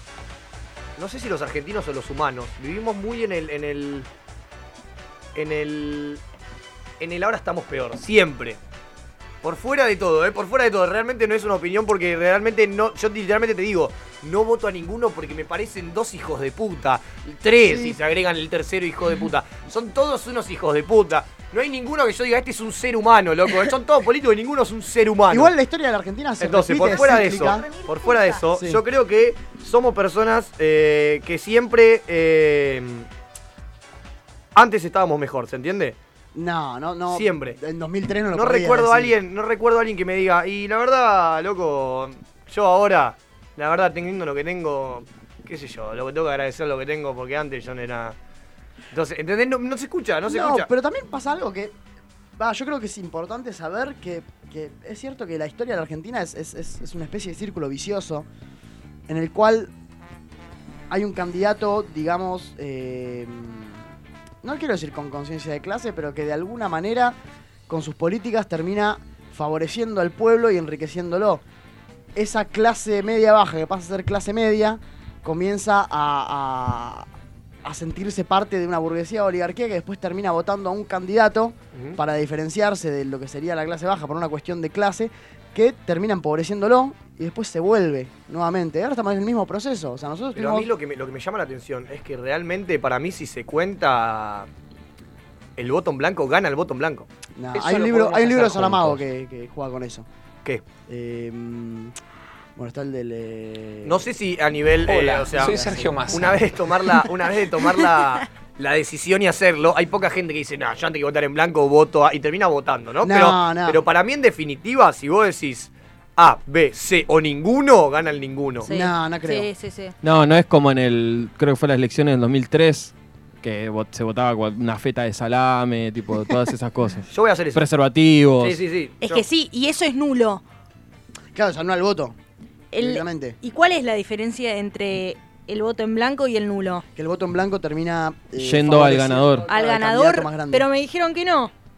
no sé si los argentinos o los humanos. Vivimos muy en el. en el. En el. En el ahora estamos peor. Siempre. Por fuera de todo, ¿eh? Por fuera de todo. Realmente no es una opinión porque realmente no. Yo literalmente te digo, no voto a ninguno porque me parecen dos hijos de puta. Tres, Sí. y se agregan el tercero hijo de puta. Son todos unos hijos de puta. No hay ninguno que yo diga, este es un ser humano, loco. Son todos políticos y ninguno es un ser humano. Igual la historia de la Argentina se Entonces, repite, por fuera de es eso, cíclica. por fuera de eso, Sí. yo creo que somos personas eh, que siempre. eh, antes estábamos mejor, ¿se entiende? No, no, no. Siempre. En 2003 no lo No podía recuerdo a decir. alguien, no recuerdo a alguien que me diga, y la verdad, loco, yo ahora, la verdad, teniendo lo que tengo, qué sé yo, lo que tengo que agradecer lo que tengo, porque antes yo no era. Entonces, ¿entendés? No, no se escucha, no se escucha. pero también pasa algo que. Va, yo creo que es importante saber que, que es cierto que la historia de la Argentina es, es- es- es una especie de círculo vicioso en el cual hay un candidato, digamos, eh, no quiero decir con conciencia de clase, pero que de alguna manera con sus políticas termina favoreciendo al pueblo y enriqueciéndolo. Esa clase media baja que pasa a ser clase media comienza a, a- a sentirse parte de una burguesía o oligarquía que después termina votando a un candidato Ujú. para diferenciarse de lo que sería la clase baja por una cuestión de clase que termina empobreciéndolo y después se vuelve nuevamente. Ahora estamos en el mismo proceso. O sea, nosotros Pero a mí tuvimos- lo que, me, lo que me llama la atención es que realmente para mí si se cuenta el botón blanco, gana el botón blanco. Nah, eso hay, un lo libro, podemos hay un libro de hacer Saramago juntos. que, que juega con eso. ¿Qué? Eh, bueno, está el del... eh, No sé si a nivel... eh, o sea, soy Sergio Massa. Una vez tomar la, una vez de tomar la, la decisión y hacerlo, hay poca gente que dice, no, yo antes que votar en blanco voto A", y termina votando, ¿no? No, pero, no. pero para mí en definitiva, si vos decís A, B, C o ninguno, gana el ninguno. Sí. No, no creo. Sí, sí, sí. No, no es como en el. Creo que fue las elecciones del 2003, que vo- se votaba con una feta de salame, tipo, todas esas cosas. Yo voy a hacer eso. Preservativos. Sí, sí, sí. Es Yo- que sí, y eso es nulo. Claro, se anula el voto. El- directamente. ¿Y cuál es la diferencia entre el voto en blanco y el nulo? Que el voto en blanco termina... eh, Yendo al ganador. Al candidato ganador, más grande. pero me dijeron que no.